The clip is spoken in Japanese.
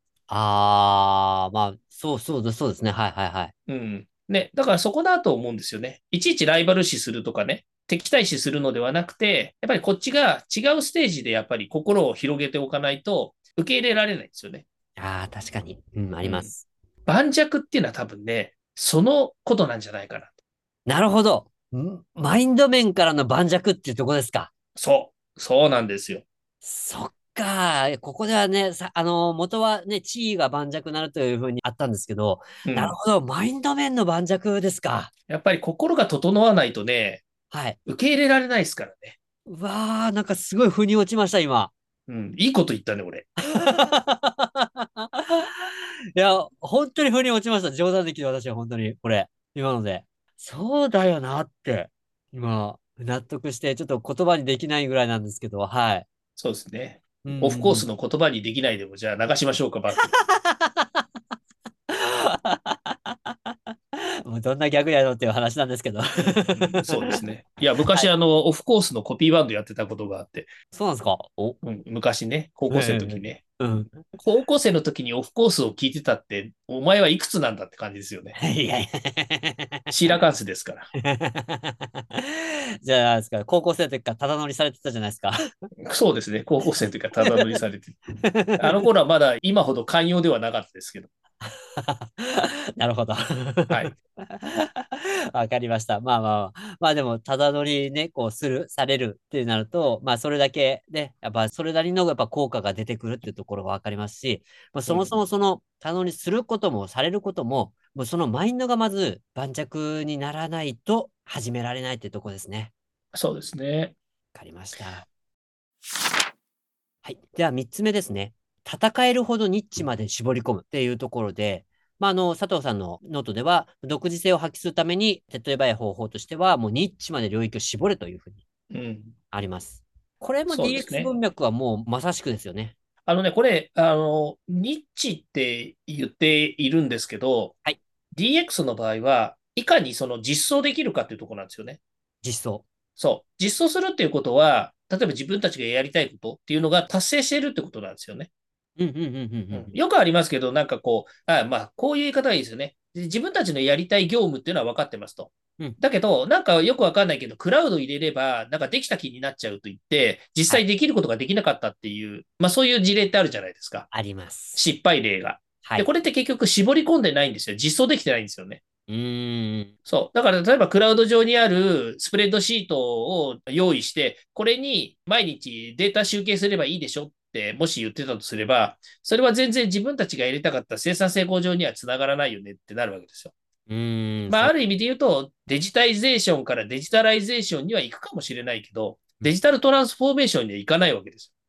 ああ、まあ、そうそう、そうですね。はいはいはい。うん。ね、だからそこだと思うんですよね。いちいちライバル視するとかね、敵対視するのではなくて、やっぱりこっちが違うステージでやっぱり心を広げておかないと受け入れられないんですよね。ああ、確かに。うん、あります。盤石っていうのは多分ね、そのことなんじゃないかな。なるほど。んマインド面からの盤石っていうとこですか。そう、そうなんですよ。そっか。ここではね、さ、あの、元はね、地位が盤石なるというふうにあったんですけど、うんなるほど。マインド面の盤石ですか。やっぱり心が整わないとね、はい。受け入れられないですからね。うわあ、なんかすごい腑に落ちました、今。 うん、いいこと言ったね、俺。いや、本当に腑に落ちました。冗談できる私は本当に、これ、今ので。そうだよなって、今、納得して、ちょっと言葉にできないぐらいなんですけど、はい。そうですね。うんオフコースの言葉にできないでも、じゃあ流しましょうか、バックもうどんなギャグやろうっていう話なんですけど。 うんそうですね。いや、昔、あの、オフコースのコピーバンドやってたことがあって、そうなんですかお、うん、昔ね、高校生の時ね、うん。 高校生の時にオフコースを聞いてたって、お前はいくつなんだって感じですよね。いやいシーラカンスですから。や。 じゃあ、ですから、高校生の時からただ乗りされてたじゃないですか。 そうですね、高校生の時からただ乗りされて。あの頃はまだ今ほど寛容ではなかったですけど。なるほど。はい。 わかりました。まあまあまあ。まあでも、ただ乗りね、こう、する、されるってなると、まあそれだけね、やっぱそれなりのやっぱ効果が出てくるっていうところがわかりますし、まあ、そもそもその、ただ乗りすることもされることも、もうそのマインドがまず盤石にならないと始められないってとこですね。そうですね。わかりました。はい。では、3つ目ですね。戦えるほどニッチまで絞り込むっていうところで、まあ、あの、佐藤さんのノートでは、独自性を発揮するために、手っ取り早い方法としては、もうニッチまで領域を絞るというふううにん。あります。これもそうですね DX 文脈はもうまさしくですよね。あのね、これ、あの、ニッチって言っているんですけど、はい DX の場合は、いかにその実装できるかっていうところなんですよね。実装。そう。実装するっていうことは、例えば自分たちがやりたいことっていうのが達成しているってことなんですよね。うんうんうんうんうん。よくありますけど、なんかこう、あまあ、こういう言い方がいいですよね。で自分たちのやりたい業務っていうのは分かってますとうん。だけど、なんかよくわかんないけど、クラウド入れれば、なんかできた気になっちゃうと言って、実際できることができなかったっていう、まあそういう事例ってあるじゃないですか。あります。失敗例が。はで、い。これって結局絞り込んでないんですよ。実装できてないんですよね。うーん。そう。だから、例えば、クラウド上にあるスプレッドシートを用意して、これに毎日データ集計すればいいでしょって、もし言ってたとすれば、それは全然自分たちがやりたかった生産性向上にはつながらないよねってなるわけですよ。うーん。まあ、そある意味で言うと、デジタイゼーションからデジタライゼーションには行くかもしれないけど、デジタルトランスフォーメーションにはいかないわけです